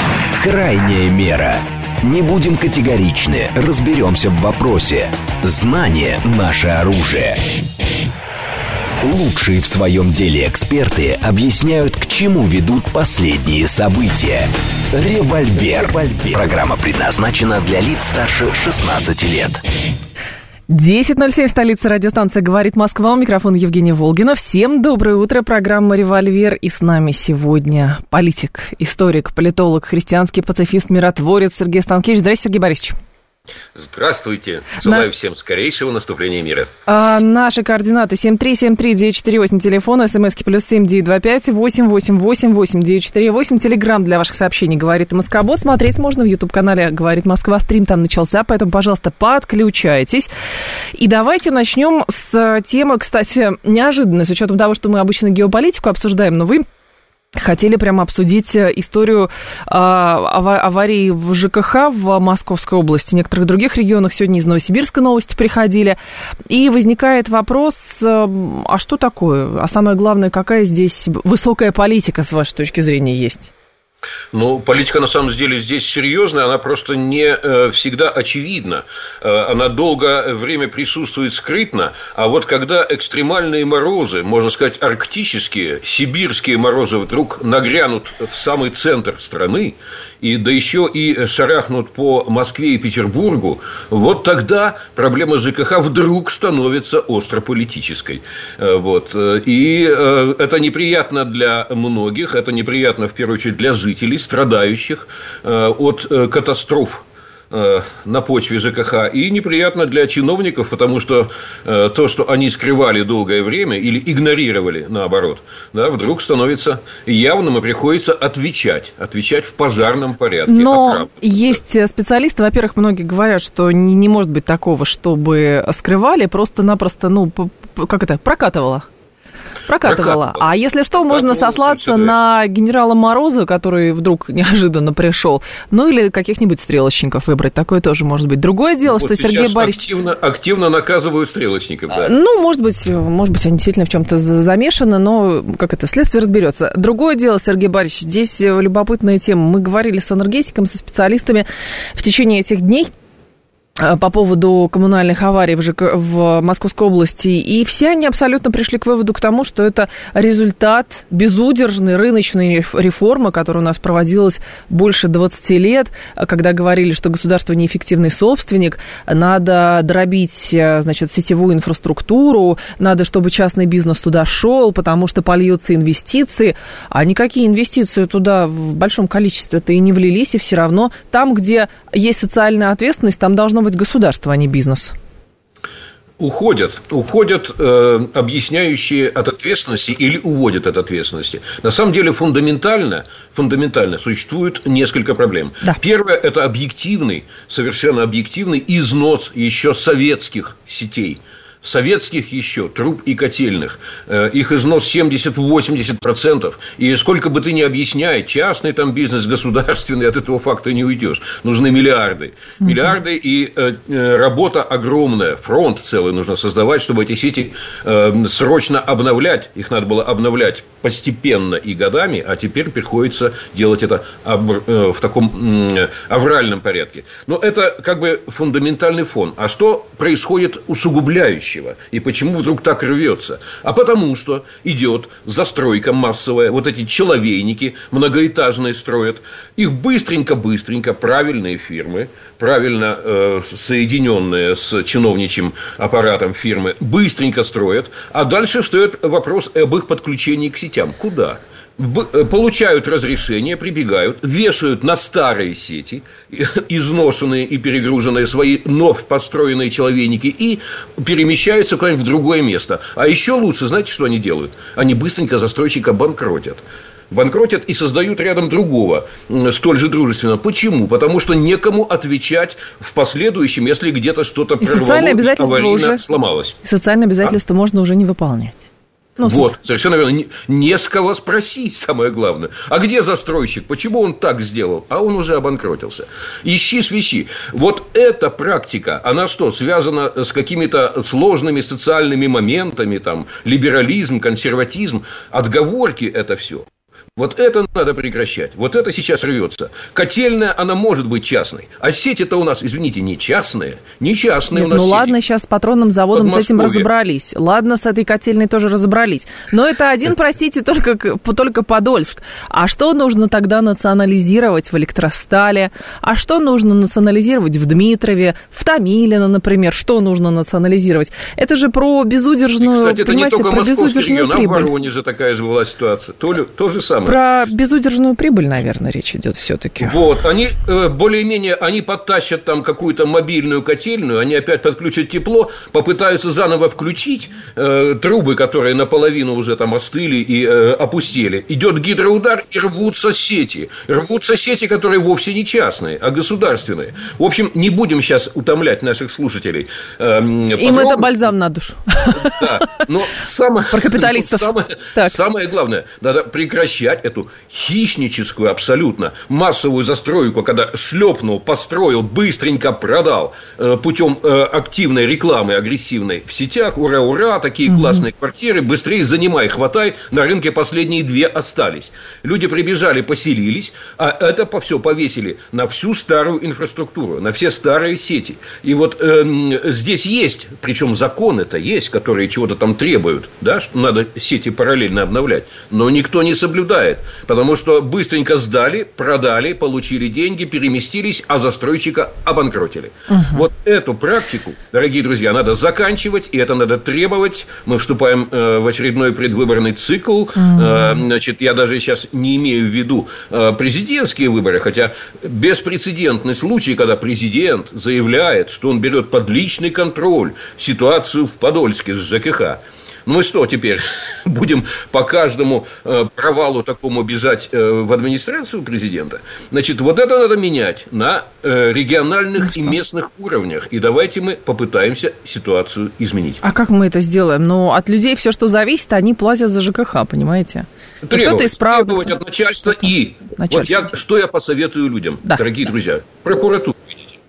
Крайняя мера. Не будем категоричны, разберемся в вопросе. Знание – наше оружие. Лучшие в своем деле эксперты объясняют, к чему ведут последние события. Револьвер. Револьвер. Программа предназначена для лиц старше 16 лет. 10.07, столица радиостанция «Говорит Москва». У микрофона Евгения Волгина. Всем доброе утро. Программа «Револьвер». И с нами сегодня политик, историк, политолог, христианский пацифист, миротворец Сергей Станкевич. Здравствуйте, Сергей Борисович. Здравствуйте. Желаю На... всем скорейшего наступления мира. А, наши координаты 7373948, телефон, смски плюс семь девять два пять восемь восемь восемь восемь девять четыре восемь. Телеграмм для ваших сообщений «Говорит Москобот». Смотреть можно в YouTube-канале «Говорит Москва». Стрим там начался, поэтому, пожалуйста, подключайтесь. И давайте начнем с темы, кстати, неожиданной, с учетом того, что мы обычно геополитику обсуждаем, но вы Хотели прямо обсудить э, историю э, аварии в ЖКХ в Московской области, в некоторых других регионах. Сегодня из Новосибирска новости приходили. И возникает вопрос, э, а что такое? А самое главное, какая здесь высокая политика, с вашей точки зрения, есть? Ну, политика на самом деле здесь серьезная, она просто не э, всегда очевидна. Э, она долгое время присутствует скрытно, а вот когда экстремальные морозы, можно сказать, арктические, сибирские морозы вдруг нагрянут в самый центр страны, и да еще и шарахнут по Москве и Петербургу, вот тогда проблема ЖКХ вдруг становится острополитической. Э, вот. И это неприятно для многих, это неприятно в первую очередь для жителей, жителей, страдающих э, от э, катастроф э, на почве ЖКХ. И неприятно для чиновников, потому что то, что они скрывали долгое время или игнорировали, наоборот, да, вдруг становится явным и приходится отвечать. Отвечать в пожарном порядке. Но есть специалисты, во-первых, многие говорят, что не, не может быть такого, чтобы скрывали, просто-напросто, ну, как это, прокатывало. Прокатывала. Прокатывала. А если что, можно сослаться на генерала Мороза, который вдруг неожиданно пришел. Ну или каких-нибудь стрелочников выбрать. Такое тоже может быть. Другое дело, вот что Сергей Борисович... Активно, активно наказывают стрелочников, да. Ну, может быть, может быть, они действительно в чем-то замешаны, но как это, следствие разберется. Другое дело, Сергей Борисович, здесь любопытная тема. Мы говорили с энергетиком, со специалистами в течение этих дней по поводу коммунальных аварий в, ЖК, в Московской области, и все они абсолютно пришли к выводу к тому, что это результат безудержной рыночной реформы, которая у нас проводилась больше 20 лет, когда говорили, что государство неэффективный собственник, надо дробить, э, значит, сетевую инфраструктуру, надо, чтобы частный бизнес туда шел, потому что польются инвестиции, а никакие инвестиции туда в большом количестве-то и не влились, и все равно там, где есть социальная ответственность, там должно быть государство, а не бизнес? уходят, уходят э, объясняющие от ответственности или уводят от ответственности. На самом деле фундаментально, фундаментально существует несколько проблем. Да. Первое – это объективный, совершенно объективный износ еще советских сетей – советских еще труб и котельных. Э, их износ 70-80%. И сколько бы ты ни объясняй, частный там бизнес, государственный, от этого факта не уйдешь. Нужны миллиарды. Миллиарды и э, э, работа огромная. Фронт целый нужно создавать, чтобы эти сети срочно обновлять. Их надо было обновлять постепенно и годами, а теперь приходится делать это в таком авральном порядке. Но это как бы фундаментальный фон. А что происходит усугубляющее? Будущего. И почему вдруг так рвется? А потому что идет застройка массовая. Вот эти человейники многоэтажные строят. Их быстренько-быстренько правильные фирмы, правильно э, соединенные с чиновничьим аппаратом фирмы, быстренько строят. А дальше встает вопрос об их подключении к сетям. Куда? Э, получают разрешение, прибегают, вешают на старые сети, изношенные и перегруженные свои вновь построенные человейники и перемещаются куда-нибудь в другое место. А еще лучше, знаете, что они делают? Они быстренько застройщика банкротят банкротят и создают рядом другого, столь же дружественного. Почему? Потому что некому отвечать в последующем, если где-то что-то прорвало, аварийно уже... сломалось. Социальное обязательство а? можно уже не выполнять. Ну, вот, совершенно верно. Не, не с кого спросить, самое главное. А где застройщик? Почему он так сделал? А он уже обанкротился. Ищи, свищи. Вот эта практика, она что, связана с какими-то сложными социальными моментами, там, либерализм, консерватизм, отговорки это все. Вот это надо прекращать. Вот это сейчас рвется. Котельная, она может быть частной. А сети-то у нас, извините, не частные. Не частные Нет, у нас Ну сети. ладно, сейчас с патронным заводом с этим разобрались. Ладно, с этой котельной тоже разобрались. Но это один, простите, только, только Подольск. А что нужно тогда национализировать в Электростале? А что нужно национализировать в Дмитрове, в Томилино, например? Что нужно национализировать? Это же про безудержную, И, кстати, это не только про безудержную регион, а в. Воронеже такая же была ситуация. То, ли, то же самое. Про безудержную прибыль, наверное, речь идет все-таки. Вот, они э, более-менее, они подтащат там какую-то мобильную котельную, они опять подключат тепло, попытаются заново включить э, трубы, которые наполовину уже там остыли и э, опустели. Идет гидроудар и рвутся сети. Рвутся сети, которые вовсе не частные, а государственные. В общем, не будем сейчас утомлять наших слушателей. Э, Им это бальзам на душу. Да, но самое, Про капиталистов. Самое, самое главное, надо прекращать эту хищническую абсолютно массовую застройку, когда шлепнул, построил, быстренько продал э, путем э, активной рекламы агрессивной в сетях. Ура, ура, такие угу. классные квартиры, быстрее занимай, хватай. На рынке последние две остались. Люди прибежали, поселились, а это по все повесили на всю старую инфраструктуру, на все старые сети. И вот э, здесь есть, причем законы-то есть, которые чего-то там требуют, да, что надо сети параллельно обновлять, но никто не соблюдает, потому что быстренько сдали, продали, получили деньги, переместились, а застройщика обанкротили. Угу. Вот эту практику, дорогие друзья, надо заканчивать, и это надо требовать. Мы вступаем э, в очередной предвыборный цикл. Угу. Э, значит, я даже сейчас не имею в виду э, президентские выборы, хотя беспрецедентный случай, когда президент заявляет, что он берет под личный контроль ситуацию в Подольске с ЖКХ. Ну и что теперь? Будем по каждому э, провалу такому бежать э, в администрацию президента? Значит, вот это надо менять на э, региональных ну, и местных уровнях. И давайте мы попытаемся ситуацию изменить. А как мы это сделаем? Ну, от людей все, что зависит, они платят за ЖКХ, понимаете? Требовать, кто-то исправник, требовать от начальства и... Начальство. Вот я, что я посоветую людям, да. дорогие друзья? Прокуратура